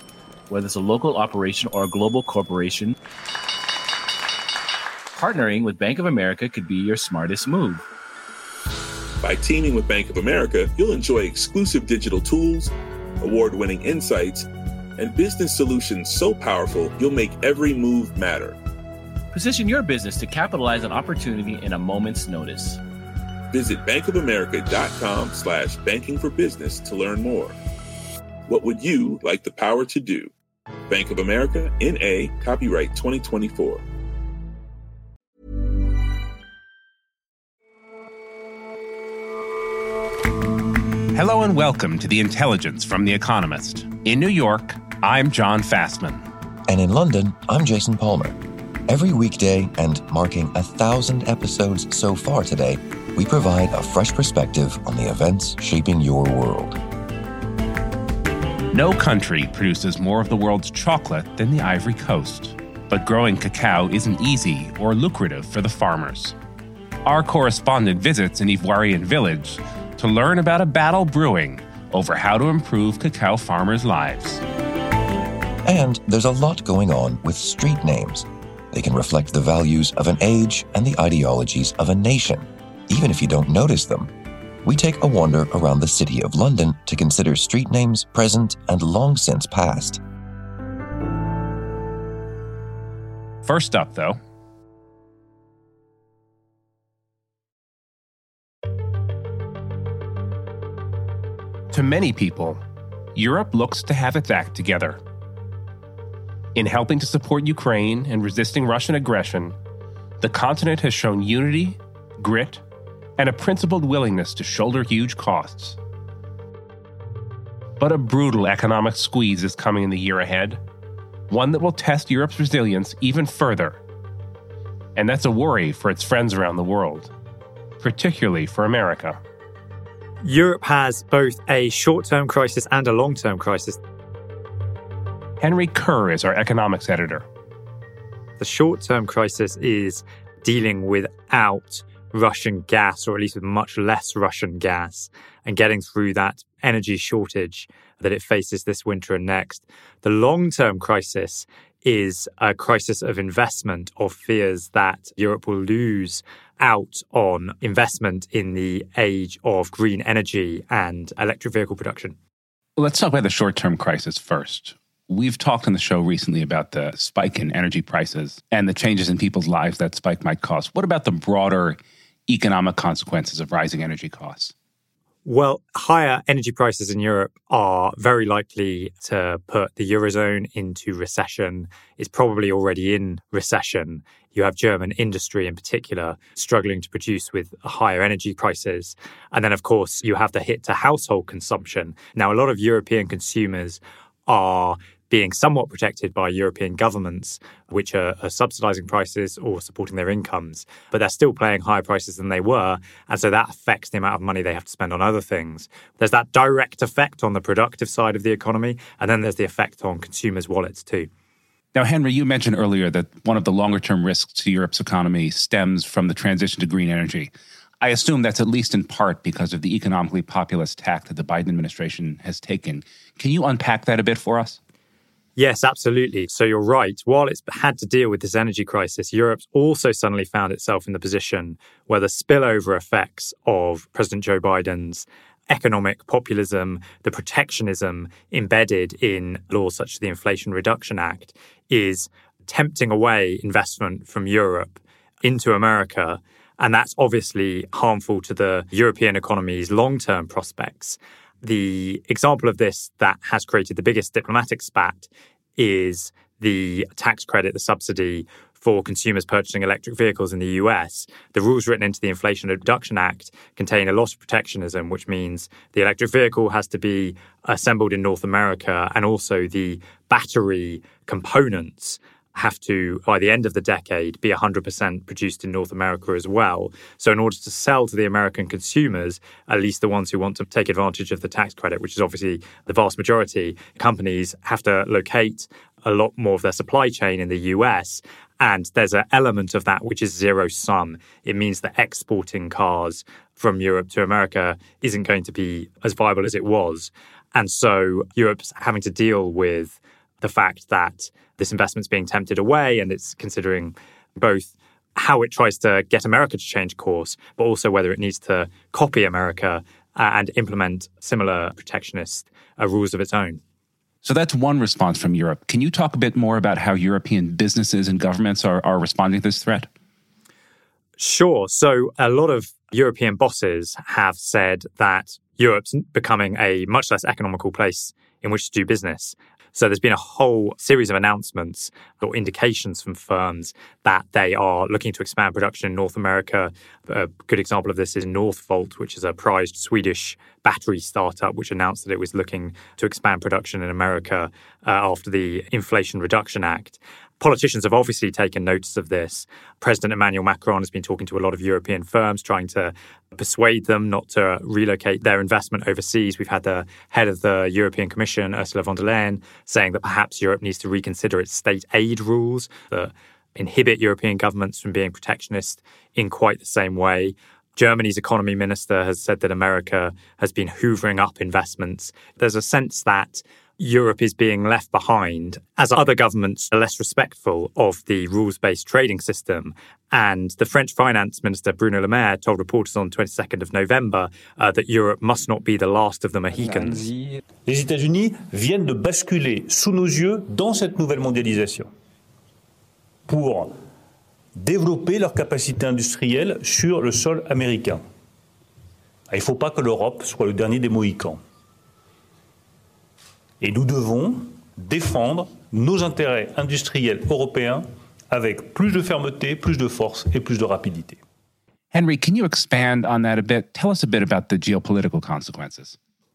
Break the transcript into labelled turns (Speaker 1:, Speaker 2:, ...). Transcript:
Speaker 1: whether it's a local operation or a global corporation, partnering with Bank of America could be your smartest move.
Speaker 2: By teaming with Bank of America, you'll enjoy exclusive digital tools, award winning insights, and business solutions so powerful you'll make every move matter.
Speaker 1: Position your business to capitalize on opportunity in a moment's notice.
Speaker 2: Visit bankofamerica.com slash banking for business to learn more. What would you like the power to do? Bank of America, N.A., copyright 2024.
Speaker 3: Hello and welcome to The Intelligence from The Economist. In New York, I'm Jon Fasman.
Speaker 4: And in London, I'm Jason Palmer. Every weekday, and marking a thousand episodes so far today, we provide a fresh perspective on the events shaping your world.
Speaker 3: No country produces more of the world's chocolate than the Ivory Coast. But growing cacao isn't easy or lucrative for the farmers. Our correspondent visits an Ivoirian village to learn about a battle brewing over how to improve cacao farmers' lives.
Speaker 4: And there's a lot going on with street names. They can reflect the values of an age and the ideologies of a nation, even if you don't notice them. We take a wander around the city of London to consider street names present and long since past.
Speaker 3: First up, though, To many people, Europe looks to have its act together. In helping to support Ukraine and resisting Russian aggression, the continent has shown unity, grit, and a principled willingness to shoulder huge costs. But a brutal economic squeeze is coming in the year ahead, one that will test Europe's resilience even further. And that's a worry for its friends around the world, particularly for America.
Speaker 5: Europe has both a short term crisis and a long term crisis.
Speaker 3: Henry Curr is our economics editor.
Speaker 5: The short term crisis is dealing without Russian gas, or at least with much less Russian gas, and getting through that energy shortage that it faces this winter and next. The long term crisis is a crisis of investment, of fears that Europe will lose out on investment in the age of green energy and electric vehicle production?
Speaker 3: Let's talk about the short term crisis first. We've talked on the show recently about the spike in energy prices and the changes in people's lives that spike might cause. What about the broader economic consequences of rising energy costs?
Speaker 5: Well, higher energy prices in Europe are very likely to put the Eurozone into recession. It's probably already in recession. You have German industry in particular struggling to produce with higher energy prices. And then, of course, you have the hit to household consumption. Now, a lot of European consumers are being somewhat protected by European governments, which are, are, subsidizing prices or supporting their incomes, but they're still paying higher prices than they were. And so that affects the amount of money they have to spend on other things. There's that direct effect on the productive side of the economy, and then there's the effect on consumers' wallets too.
Speaker 3: Now, Henry, you mentioned earlier that one of the longer term risks to Europe's economy stems from the transition to green energy. I assume that's at least in part because of the economically populist tack that the Biden administration has taken. Can you unpack that a bit for us?
Speaker 5: Yes, absolutely. So you're right. While it's had to deal with this energy crisis, Europe's also suddenly found itself in the position where the spillover effects of President Joe Biden's economic populism, the protectionism embedded in laws such as the Inflation Reduction Act, is tempting away investment from Europe into America. And that's obviously harmful to the European economy's long term prospects. The example of this that has created the biggest diplomatic spat is the tax credit, the subsidy for consumers purchasing electric vehicles in the US. The rules written into the Inflation Reduction Act contain a lot of protectionism, which means the electric vehicle has to be assembled in North America and also the battery components have to, by the end of the decade, be 100% produced in North America as well. So, in order to sell to the American consumers, at least the ones who want to take advantage of the tax credit, which is obviously the vast majority, companies have to locate a lot more of their supply chain in the US. And there's an element of that which is zero sum. It means that exporting cars from Europe to America isn't going to be as viable as it was. And so Europe's having to deal with the fact that this investment's being tempted away and it's considering both how it tries to get America to change course, but also whether it needs to copy America uh, and implement similar protectionist uh, rules of its own.
Speaker 3: So that's one response from Europe. Can you talk a bit more about how European businesses and governments are, are responding to this threat?
Speaker 5: Sure. So a lot of European bosses have said that Europe's becoming a much less economical place in which to do business. So there's been a whole series of announcements or indications from firms that they are looking to expand production in North America. A good example of this is Northvolt, which is a prized Swedish battery startup, which announced that it was looking to expand production in America uh, after the Inflation Reduction Act. Politicians have obviously taken notice of this. President Emmanuel Macron has been talking to a lot of European firms, trying to persuade them not to relocate their investment overseas. We've had the head of the European Commission, Ursula von der Leyen, saying that perhaps Europe needs to reconsider its state aid rules that inhibit European governments from being protectionist in quite the same way. Germany's economy minister has said that America has been hoovering up investments. There's a sense that Europe is being left behind as other governments are less respectful of the rules based trading system. And the French finance minister, Bruno Le Maire, told reporters on 22nd of November uh, that Europe must not be the last of the Mohicans.
Speaker 6: Les États-Unis viennent de basculer sous nos yeux dans cette nouvelle mondialisation pour développer leur capacité industrielle sur le sol américain. Il ne faut pas que l'Europe soit le dernier des Mohicans. Et nous devons défendre nos intérêts industriels européens avec plus de fermeté, plus de force et plus de rapidité.
Speaker 3: Henry, can you expand on that a bit? Tell us a bit about the geopolitical consequences.